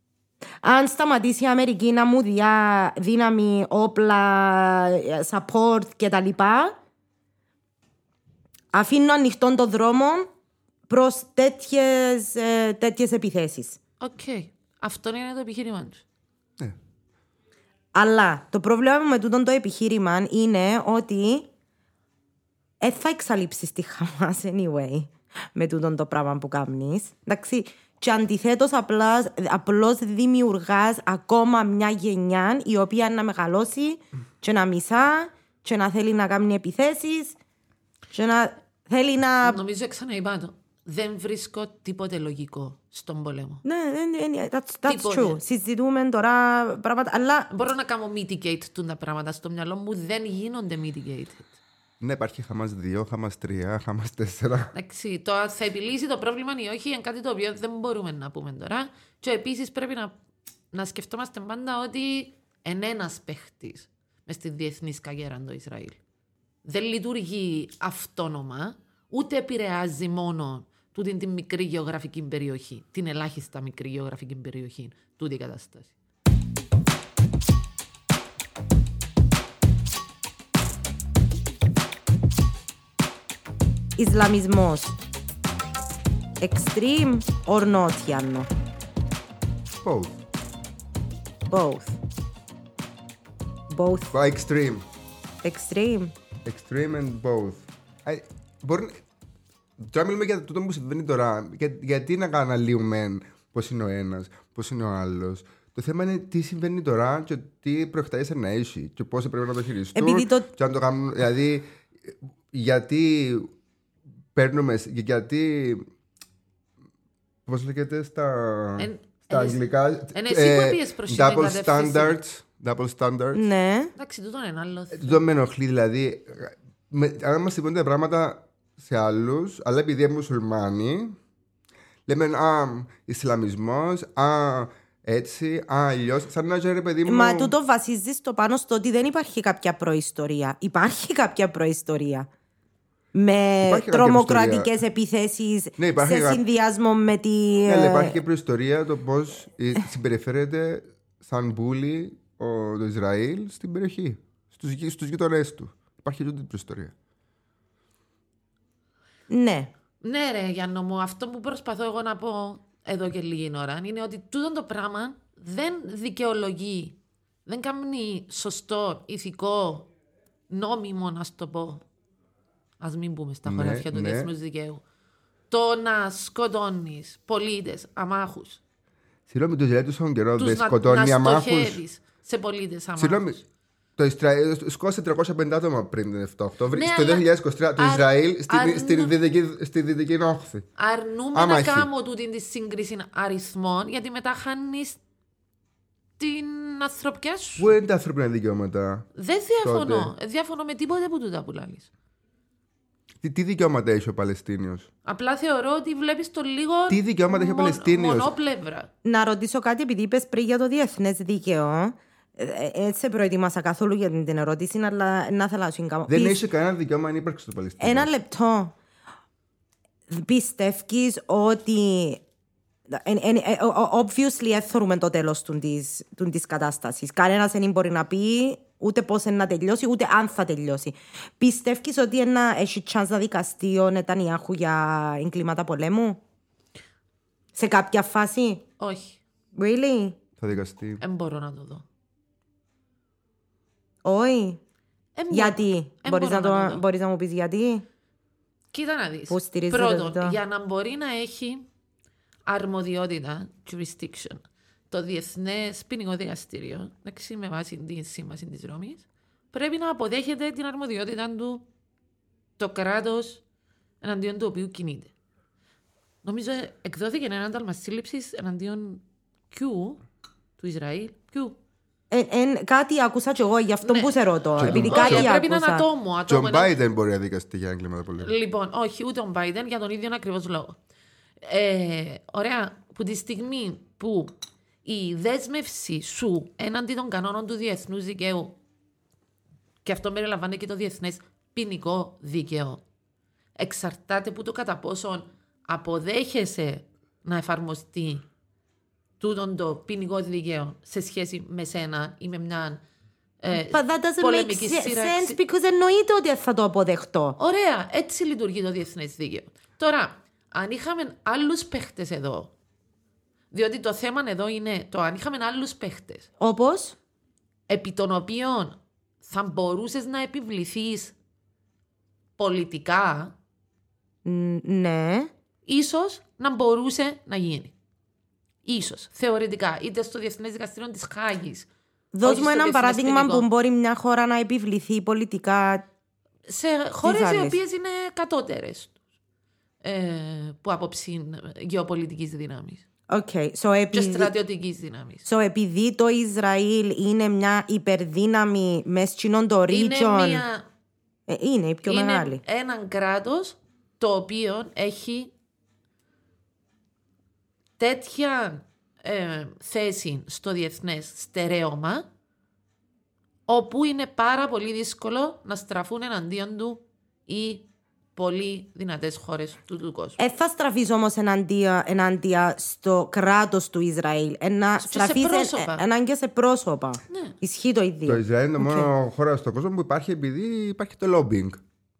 Αν σταματήσει η Αμερική να μου διά δύναμη, όπλα, ε, support κτλ. Αφήνω ανοιχτόν το δρόμο προς τέτοιες, ε, τέτοιες επιθέσεις. Οκ. Αυτό είναι το επιχείρημα του. Ναι. Αλλά το πρόβλημα μου με τούτο το επιχείρημα είναι ότι δεν θα εξαλείψει τη χαμά anyway με τούτο το πράγμα που κάνει. Εντάξει. Και αντιθέτω, απλώ δημιουργά ακόμα μια γενιά η οποία να μεγαλώσει και να μισά και να θέλει να κάνει επιθέσει και να θέλει να. Νομίζω ξαναείπα το. Δεν βρίσκω τίποτε λογικό στον πόλεμο. Ναι, ναι, ναι, ναι, that's, that's Τίποτε. true. Συζητούμε τώρα πράγματα, αλλά Μπορώ να κάνω mitigate του τα πράγματα. Στο μυαλό μου δεν γίνονται mitigated. Ναι, υπάρχει Χαμά 2, Χαμά 3, Χαμά 4. Εντάξει, το αν θα επιλύσει το πρόβλημα ή όχι είναι κάτι το οποίο δεν μπορούμε να πούμε τώρα. Και επίση πρέπει να, να σκεφτόμαστε πάντα ότι εν ένα παίχτη με στη διεθνή σκαγέρα το Ισραήλ. Δεν λειτουργεί αυτόνομα, ούτε επηρεάζει μόνο τούτη την μικρή γεωγραφική περιοχή, την ελάχιστα μικρή γεωγραφική περιοχή, τούτη η κατάσταση. Ισλαμισμός. Extreme or not, Γιάννο. Both. Both. Both Well, Extreme. extreme. Extreme and both. I, μπορεί... να- Τώρα μιλούμε για τούτο που συμβαίνει τώρα. Για, γιατί να αναλύουμε πώ είναι ο ένα, πώ είναι ο άλλο. Το θέμα είναι τι συμβαίνει τώρα και τι προχτάζει να έχει και πώ πρέπει να το χειριστούν. Επειδή το- Και αν το κάνουν. Δηλαδή, γιατί παίρνουμε. σ- Γιατί. Πώ λέγεται στα, Εν- στα εν εσύ- αγγλικά. ε, εν εσύ που έπιες προς την Double κατεύθυνση. standards. Double standards. Ναι. Εντάξει, τούτο είναι άλλο. θέμα. Δεν με ενοχλεί, δηλαδή. με- αν μα είπαν τα πράγματα σε άλλου, αλλά επειδή είναι μουσουλμάνοι, λέμε Α, Ισλαμισμό, Α, έτσι, Α, αλλιώ. Σαν να ξέρω, ρε παιδί μου. Μα τούτο βασίζει στο πάνω στο ότι δεν υπάρχει κάποια προϊστορία. Υπάρχει κάποια προϊστορία. Με κάποια τρομοκρατικέ ιστορία. επιθέσει Ναι, υπάρχει σε κα- συνδυασμό με τη. Ναι, αλλά ε, υπάρχει και προϊστορία το πώ συμπεριφέρεται σαν μπούλι ο- το Ισραήλ στην περιοχή, στου γείτονέ του. Υπάρχει και τούτη η προϊστορία. Ναι. Ναι, ρε Γιάννο μου, αυτό που προσπαθώ εγώ να πω εδώ και λίγη ώρα είναι ότι τούτο το πράγμα δεν δικαιολογεί, δεν κάνει σωστό, ηθικό, νόμιμο να σου το πω. Α μην πούμε στα Ναι, χωράφια του ναι. διεθνού δικαίου. Το να σκοτώνει πολίτε, αμάχου. Συγγνώμη, το Ισραήλ του στον καιρό δεν να, σκοτώνει να αμάχου. στοχεύεις σε πολίτε, αμάχου. Συγγνώμη. Το Ισραήλ σκόσε 350 άτομα πριν την 7 Οκτώβρη. Ναι, στο αλλά- 2023 το αρ- ναι. Ισραήλ στην, αρνού- στην δυτική, στη δυτική όχθη. Αρνούμε Άμα να έχει. κάνω τούτη τη σύγκριση αριθμών, γιατί μετά χάνει την ανθρωπιά σου. Πού είναι τα ανθρώπινα δικαιώματα. Δεν διαφωνώ. Διαφωνώ με τίποτα που τούτα που λαλείς. Τι, τι δικαιώματα έχει ο Παλαιστίνιο. Απλά θεωρώ ότι βλέπει το λίγο. Τι δικαιώματα έχει ο μον- Παλαιστίνιος? Μονόπλευρα. Να ρωτήσω κάτι, επειδή είπε πριν για το διεθνέ δίκαιο. Ε, ε, Έτσι σε προετοίμασα καθόλου για την, την ερώτηση, αλλά να θέλω να σου την κάνω. Δεν Πι- έχει κανένα δικαίωμα ανύπαρξη στο Παλαιστίνιο. Ναι. Ένα λεπτό. Πιστεύει ότι. Εν, εν, ε, ο- ο- obviously, δεν θεωρούμε το τέλο τη κατάσταση. Κανένα δεν μπορεί να πει ούτε πώ να τελειώσει, ούτε αν θα τελειώσει. Πιστεύει ότι ένα, έχει chance να δικαστεί ο Νετανιάχου για εγκλήματα πολέμου, σε κάποια φάση. Όχι. Really? Θα δικαστεί. Δεν μπορώ να το δω. Όχι. Εν μπο- Γιατί. εν Μπορείς Ναι. Ε, μπορώ να, το, να το δω. μπορείς να μου πεις γιατί. Κοίτα να δεις. Πού στηρίζεται Πρώτον, το- για να μπορεί να έχει αρμοδιότητα, jurisdiction, το Διεθνέ Ποινικό Δικαστήριο, εντάξει, με βάση τη σύμβαση τη Ρώμη, πρέπει να αποδέχεται την αρμοδιότητα του το κράτο εναντίον του οποίου κινείται. Νομίζω ε, εκδόθηκε ένα ένταλμα σύλληψη εναντίον Κιού του Ισραήλ. Κιού. Ε, εν- κάτι άκουσα κι εγώ, γι' αυτό Ναι. που σε ρωτώ. Και Επειδή τον κάτι Όχι, άκουσα. πρέπει να είναι ατόμο. ατόμο Τζον ένα- Μπάιντεν μπορεί να δικαστεί για έγκληματα πολέμου. Λοιπόν, όχι, ούτε ο Biden για τον ίδιο ακριβώ λόγο. Ε, ωραία, που τη στιγμή που η δέσμευση σου έναντι των κανόνων του διεθνού δικαίου και αυτό περιλαμβάνει και το διεθνέ ποινικό δίκαιο. Εξαρτάται που το κατά πόσον αποδέχεσαι να εφαρμοστεί τούτον το ποινικό δίκαιο σε σχέση με σένα ή με μια ε, But that doesn't make πολεμική se- σύραξη. sense because εννοείται ότι θα το αποδεχτώ. Ωραία, έτσι λειτουργεί το διεθνέ δίκαιο. Τώρα, αν είχαμε άλλου παίχτε εδώ. Διότι το θέμα εδώ είναι το αν είχαμε άλλου παίχτε, Όπω. επί των οποίων θα μπορούσε να επιβληθεί πολιτικά, Ναι. ίσω να μπορούσε να γίνει. Ίσως, θεωρητικά, είτε στο Διεθνές Δικαστήριο της Χάγης, Δώσ' όχι μου στο ένα διεθνές παράδειγμα ποινικό. που μπορεί μια χώρα να επιβληθεί πολιτικά. σε χώρες οι άλλες. οποίες είναι κατώτερες ε, που άποψη γεωπολιτικής δυνάμεις. Okay. So, και επειδή, στρατιωτική δύναμη. so, επειδή το Ισραήλ είναι μια υπερδύναμη με σκηνών το Είναι, region. μια, Ε, είναι η πιο είναι μεγάλη. ένα κράτο το οποίο έχει τέτοια ε, θέση στο διεθνές στερέωμα όπου είναι πάρα πολύ δύσκολο να στραφούν εναντίον του οι πολύ δυνατές χώρες του, του κόσμου. Ε, θα στραφεί όμω εναντία, ενάντια στο κράτο του Ισραήλ. Ε, να στραφείς εν- πρόσωπα. ε, ενάντια σε πρόσωπα. Ναι. Ισχύει το ίδιο. Το Ισραήλ είναι το μόνο χώρα στον κόσμο που υπάρχει επειδή υπάρχει το lobbying.